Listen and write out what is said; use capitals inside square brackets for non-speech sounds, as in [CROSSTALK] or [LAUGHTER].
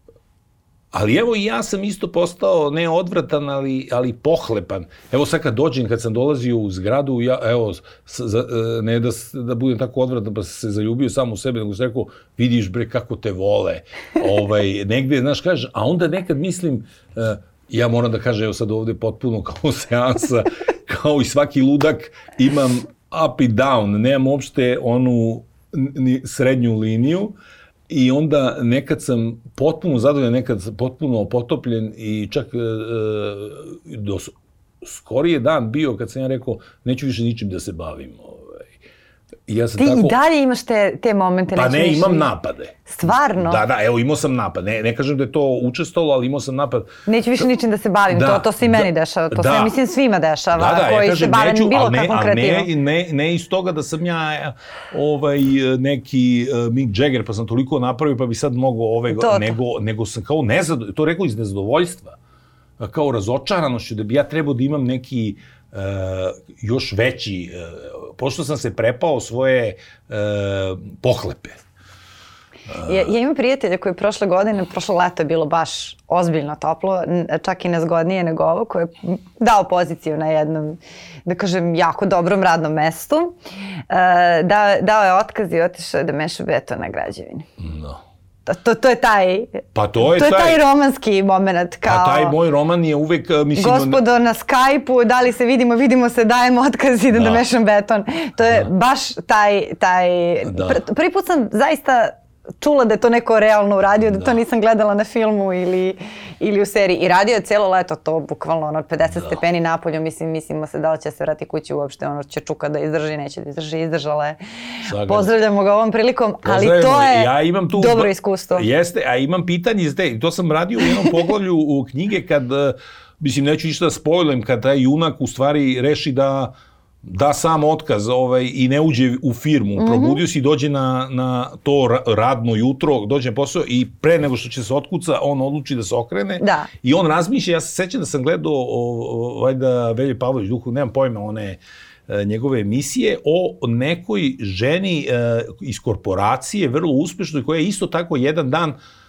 Ali evo i ja sam isto postao ne odvratan, ali, ali pohlepan. Evo sad kad dođem, kad sam dolazio u zgradu, ja, evo, za, e, ne da, da budem tako odvratan pa se zaljubio sam u sebe, nego sam rekao, vidiš bre kako te vole. [LAUGHS] ovaj, negde, znaš, kaže, a onda nekad mislim, uh, ja moram da kažem, evo sad ovde potpuno [LAUGHS] kao seansa, kao i svaki ludak, imam up i down, nemam uopšte onu ni srednju liniju i onda nekad sam potpuno zadovoljan, nekad potpuno potopljen i čak e, e do skorije dan bio kad sam ja rekao neću više ničim da se bavim. I ja sam Ti tako... i dalje imaš te, te momente? Pa ne, imam napade. Stvarno? Da, da, evo imao sam napad. Ne, ne kažem da je to učestalo, ali imao sam napad. Neću više ničim da se bavim, da, to, to se i meni da, dešava. To da. se, mislim, svima dešava, da, da, koji ja kažem, se bave neću, bilo ne, kakvom kreativom. Ne, ne, ne iz toga da sam ja ovaj, neki uh, Mick Jagger, pa sam toliko napravio, pa bi sad mogao ove, to, nego, nego sam kao nezadovoljstvo, to rekao iz nezadovoljstva, kao razočaranošću, da bi ja trebao da imam neki uh, još veći, uh, pošto sam se prepao svoje uh, pohlepe. Ja, ja imam prijatelja koji je prošle godine, prošlo leto je bilo baš ozbiljno toplo, čak i nezgodnije nego ovo, koji je dao poziciju na jednom, da kažem, jako dobrom radnom mestu. Uh, da, dao je otkaz i otišao da meša beton na građevini. No. To, to, to je taj, pa to je, to je taj, taj romanski moment. Pa kao, pa taj moj roman je uvek, mislim... Gospodo na Skype-u, da li se vidimo, vidimo se, dajemo otkaz, idem da, da mešam beton. To je da. baš taj, taj... Da. Pr, prvi put sam zaista čula da je to neko realno uradio, da, da to nisam gledala na filmu ili, ili u seriji. I radio je celo leto to, bukvalno ono, 50 da. stepeni napolju, mislim, mislimo se da li će se vrati kući uopšte, ono će čuka da izdrži, neće da izdrži, izdržala je. Pozdravljamo ga ovom prilikom, ali to je ja imam tu, dobro iskustvo. Jeste, a imam pitanje iz te, to sam radio u jednom poglavlju u knjige kad, mislim, neću ništa da spojlem, kad taj junak u stvari reši da da sam otkaz ovaj, i ne uđe u firmu, mm -hmm. probudio se i dođe na, na to radno jutro, dođe na posao i pre nego što će se otkuca, on odluči da se okrene da. i on razmišlja, ja se sećam da sam gledao o, o, valjda Velje Pavlović duhu, nemam pojma, one e, njegove emisije o nekoj ženi e, iz korporacije, vrlo uspešnoj, koja je isto tako jedan dan uh,